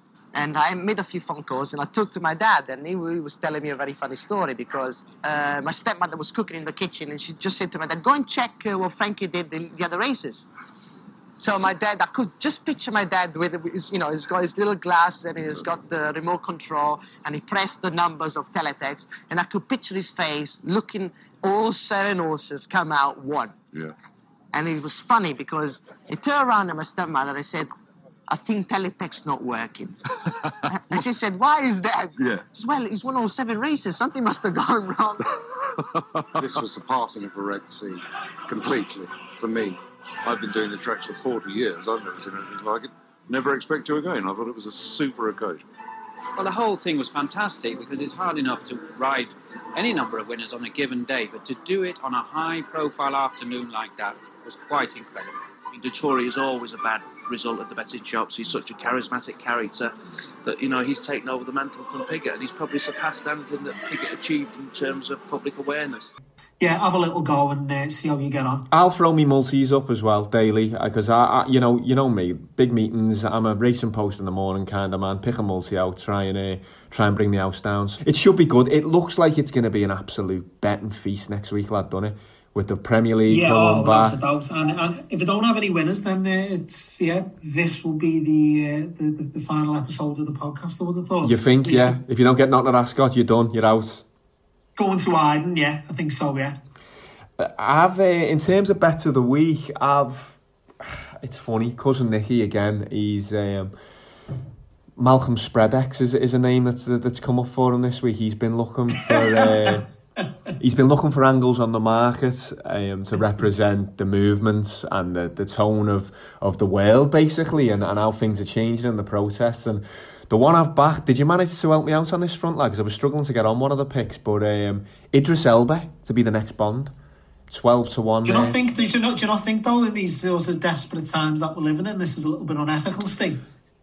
And I made a few phone calls and I talked to my dad and he, was telling me a very funny story because uh, my stepmother was cooking in the kitchen and she just said to my dad, go and check uh, what Frankie did the, the other races. So my dad, I could just picture my dad with, his, you know, he's got his little glass and he's got the remote control and he pressed the numbers of teletext and I could picture his face looking all seven horses come out one. Yeah. And it was funny because he turned around to my stepmother and said, I think teletext's not working. and she said, Why is that? Yeah. She said, well, he's won all seven races. Something must have gone wrong. this was the parting of a Red Sea, completely, for me. I've been doing the tracks for 40 years. I've never seen anything like it. Never expect to again. I thought it was a super occasion. Well, the whole thing was fantastic because it's hard enough to ride any number of winners on a given day, but to do it on a high profile afternoon like that was quite incredible. I mean, Dettori is always a bad result at the betting shops. He's such a charismatic character that, you know, he's taken over the mantle from Piggott and he's probably surpassed anything that Piggott achieved in terms of public awareness. Yeah, have a little go and uh, see how you get on. I'll throw me multis up as well daily because I, I, you know, you know me, big meetings. I'm a racing post in the morning kind of man. Pick a multi out, try and uh, try and bring the house down. It should be good. It looks like it's going to be an absolute betting feast next week, lad, doesn't it? With the Premier League Yeah, oh, without a doubt. And, and if we don't have any winners, then uh, it's yeah, this will be the, uh, the, the final episode of the podcast. I would have thought. You think, yeah? If you don't get nothing at Ascot, you're done. You're out. Going to Iden, yeah, I think so. Yeah. I've uh, in terms of bets of the week, I've it's funny. Cousin Nicky again. He's um, Malcolm Spreadex is is a name that's that's come up for him this week. He's been looking for. He's been looking for angles on the market um, to represent the movement and the, the tone of, of the world, basically, and, and how things are changing in the protests. And the one I've backed, did you manage to help me out on this front, lad? Because I was struggling to get on one of the picks, but um, Idris Elba to be the next Bond. 12 to 1. Do you not there. think? Do you not? Do you not think though in these sort of desperate times that we're living in, this is a little bit unethical, Steve?